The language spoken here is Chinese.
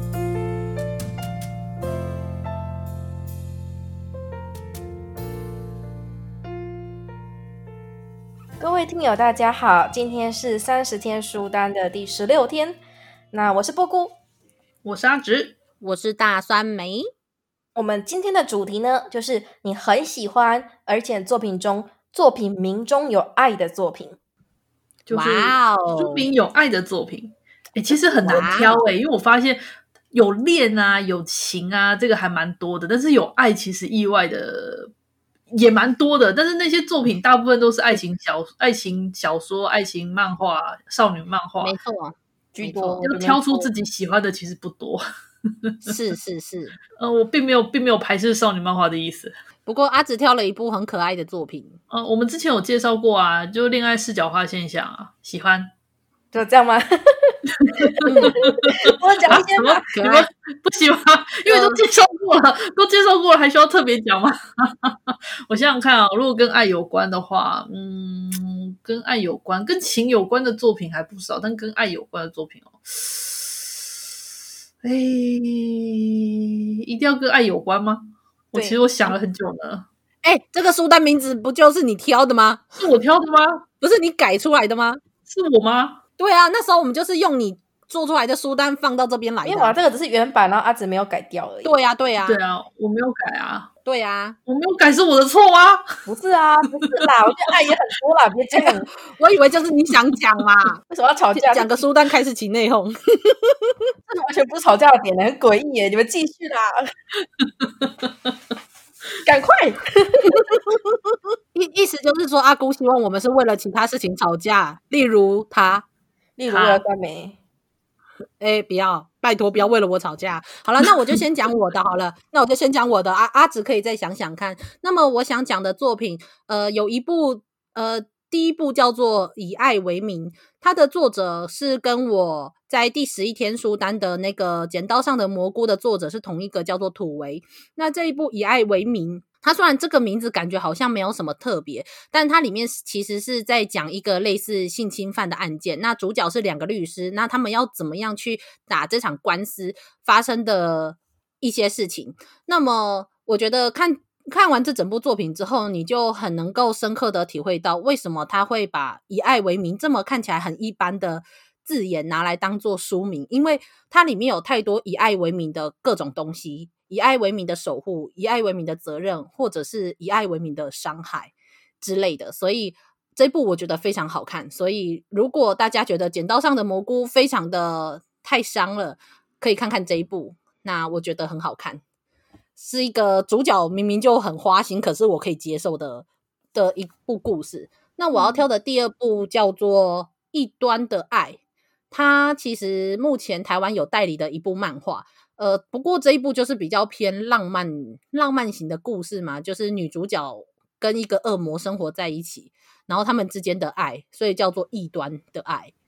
各位听友，大家好，今天是三十天书单的第十六天。那我是波姑，我是阿直，我是大酸梅。我们今天的主题呢，就是你很喜欢，而且作品中作品名中有爱的作品，就是书名有爱的作品。哎、欸，其实很难挑哎、欸，因为我发现有恋啊、有情啊，这个还蛮多的，但是有爱其实意外的。也蛮多的，但是那些作品大部分都是爱情小、爱情小说、爱情漫画、少女漫画，没错，居多。要挑出自己喜欢的其实不多。是是是，呃，我并没有并没有排斥少女漫画的意思。不过阿紫挑了一部很可爱的作品。呃，我们之前有介绍过啊，就恋爱视角化现象啊，喜欢。就这样吗？我讲一些吗？你们不喜欢？因为都介绍过了，都介绍过了，还需要特别讲吗？我想想看啊，如果跟爱有关的话，嗯，跟爱有关、跟情有关的作品还不少，但跟爱有关的作品哦，哎，一定要跟爱有关吗？我其实我想了很久呢。哎，这个书单名字不就是你挑的吗？是我挑的吗？不是你改出来的吗？是我吗？对啊，那时候我们就是用你做出来的书单放到这边来的。因为我这个只是原版，然后阿紫没有改掉而已。对呀，对呀，对啊，我没有改啊。对呀，我没有改是我的错啊？不是啊，不是啦，我觉得爱也很多啦，别这样。我以为就是你想讲嘛，为什么要吵架？讲个书单开始起内讧，这完全不是吵架的点，很诡异耶！你们继续啦，赶快。意意思就是说，阿姑希望我们是为了其他事情吵架，例如他。例如要酸梅？哎，不要，拜托，不要为了我吵架。好了，那我就先讲我的好了。那我就先讲我的。阿阿直可以再想想看。那么我想讲的作品，呃，有一部，呃，第一部叫做《以爱为名》，它的作者是跟我在第十一天书单的那个《剪刀上的蘑菇》的作者是同一个，叫做土维。那这一部《以爱为名》。它虽然这个名字感觉好像没有什么特别，但它里面其实是在讲一个类似性侵犯的案件。那主角是两个律师，那他们要怎么样去打这场官司发生的一些事情。那么，我觉得看看完这整部作品之后，你就很能够深刻的体会到为什么他会把以爱为名这么看起来很一般的字眼拿来当做书名，因为它里面有太多以爱为名的各种东西。以爱为名的守护，以爱为名的责任，或者是以爱为名的伤害之类的，所以这部我觉得非常好看。所以如果大家觉得剪刀上的蘑菇非常的太伤了，可以看看这一部。那我觉得很好看，是一个主角明明就很花心，可是我可以接受的的一部故事。那我要挑的第二部叫做《异端的爱》，它其实目前台湾有代理的一部漫画。呃，不过这一部就是比较偏浪漫、浪漫型的故事嘛，就是女主角跟一个恶魔生活在一起，然后他们之间的爱，所以叫做异端的爱。